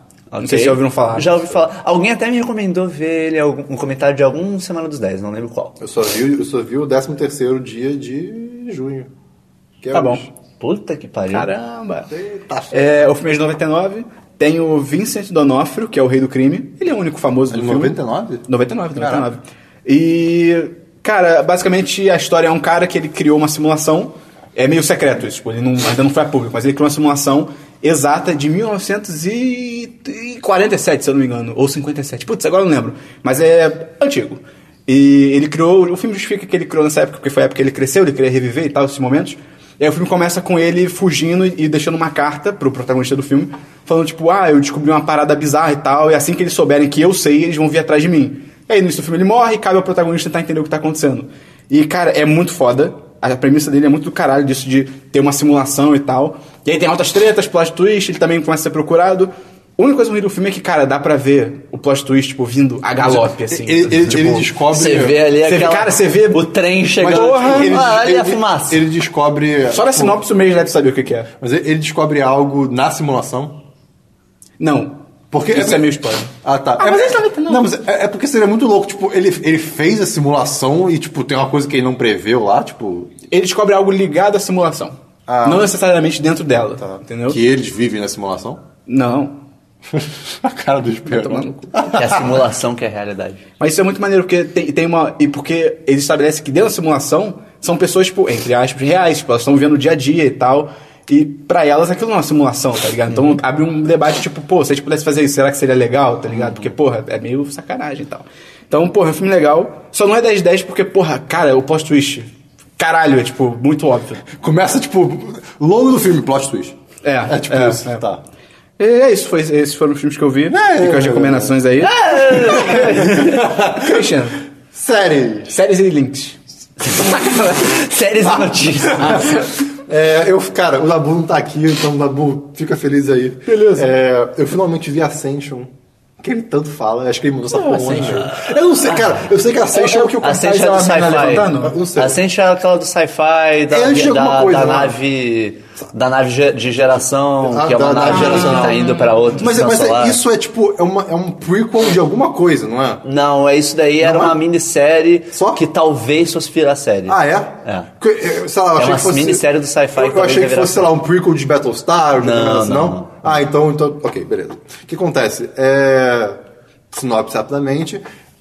Não sei Ok? se já ouviram falar. Já ouvi falar. Alguém até me recomendou ver ele, algum- um comentário de algum Semana dos 10, não lembro qual. Eu só vi, eu só vi o 13 terceiro dia de junho. Que é Tá bom. hoje. Puta que pariu. Caramba. Eita. É, o filme é de 99. Tem o Vincent D'Onofrio, que é o rei do crime. Ele é o único famoso do Em filme. 99? 99, Caraca. 99. E, cara, basicamente a história é um cara que ele criou uma simulação. É meio secreto isso, tipo, ele não- ainda não foi a público, mas ele criou uma simulação exata de 1947, se eu não me engano, ou 57. Putz, agora eu não lembro. Mas é antigo. E ele criou, o filme justifica que ele criou nessa época, porque foi a época que ele cresceu, ele queria reviver e tal, esses momentos. E aí o filme começa com ele fugindo e deixando uma carta pro protagonista do filme, falando tipo, ah, eu descobri uma parada bizarra e tal, e assim que eles souberem que eu sei, eles vão vir atrás de mim. E aí no início do filme ele morre e cabe ao protagonista tentar entender o que tá acontecendo. E cara, é muito foda. A premissa dele é muito do caralho disso de ter uma simulação e tal. E aí tem altas tretas, plot twist, ele também começa a ser procurado. A única coisa ruim do filme é que, cara, dá pra ver o plot twist, tipo, vindo a galope, assim. Ele, ele- Tipo, ele descobre. Você vê ali Você vê- é aquela... cara, você vê- O trem Mas chegando. Porra! tipo, ele, ah, olha a ele- fumaça. Ele descobre. Só na tipo, sinopse o mês deve saber o que que é. Mas ele ele descobre algo na simulação. Não. Porque Isso é meio spoiler. Ah, tá. Ah, é, mas ele tava entendendo. Não, mas é, é porque seria muito louco. Tipo, ele, ele fez a simulação e, tipo, tem uma coisa que ele não preveu lá, tipo. ele descobre algo ligado à simulação. Ah. Tá. não necessariamente dentro dela, entendeu? Que eles vivem na simulação. Não. a cara do espelho. tomar no cu. Que é a simulação que é a realidade. Mas isso é muito maneiro, porque tem, tem uma... E porque eles estabelecem que dentro da simulação são pessoas, tipo, entre aspas, reais. Tipo, elas estão vivendo o dia a dia e tal. E pra elas aquilo não é uma simulação, tá ligado? Uhum. Então abre um debate, tipo, pô, se a gente pudesse fazer isso, será que seria legal, tá ligado? Porque, porra, é meio sacanagem e tal. Então, porra, é um filme legal. Só não é 10-10 porque, porra, cara, é o plot-twist... Caralho, é, tipo, muito óbvio. Começa, tipo, longo do filme, plot twist. É, É tipo é, isso. é. Tá. E é isso, foi, esses foram os filmes que eu É. vi. Fica as recomendações aí. Christian, Série. séries e links. Séries e notícias. É, eu, cara, o Dabu não tá aqui, então Dabu, fica feliz aí. Beleza. eu finalmente vi Ascension. Que ele tanto fala, acho que ele mudou essa porra Ascension. ontem. Eu não sei, cara, eu sei que Ascension é o que o A cartaz Ascension é é do uma mina levantando. Eu não sci-fi. sei. A Ascension é aquela do sci-fi, da, É antes de da, alguma coisa, da né? nave. Da nave ge- de geração, Ah, que é uma da nave nave de geração que tá geracional. indo pra outra. Mas, sistema mas solar. é, isso é tipo, é, uma, é um prequel de alguma coisa, não é? Não, é isso daí, era Não é? uma minissérie Só? que talvez fosse virar série. Ah, é? É. Que- eu- Sei lá, eu É achei uma que fosse... minissérie do sci-fi que Eu, eu talvez achei que deveria fosse, ser. sei lá, um prequel de Battlestar, um Não, negócio assim, não, não, não. Ah, então, então... Ok, beleza. O que acontece? É... Sinopse rapidamente.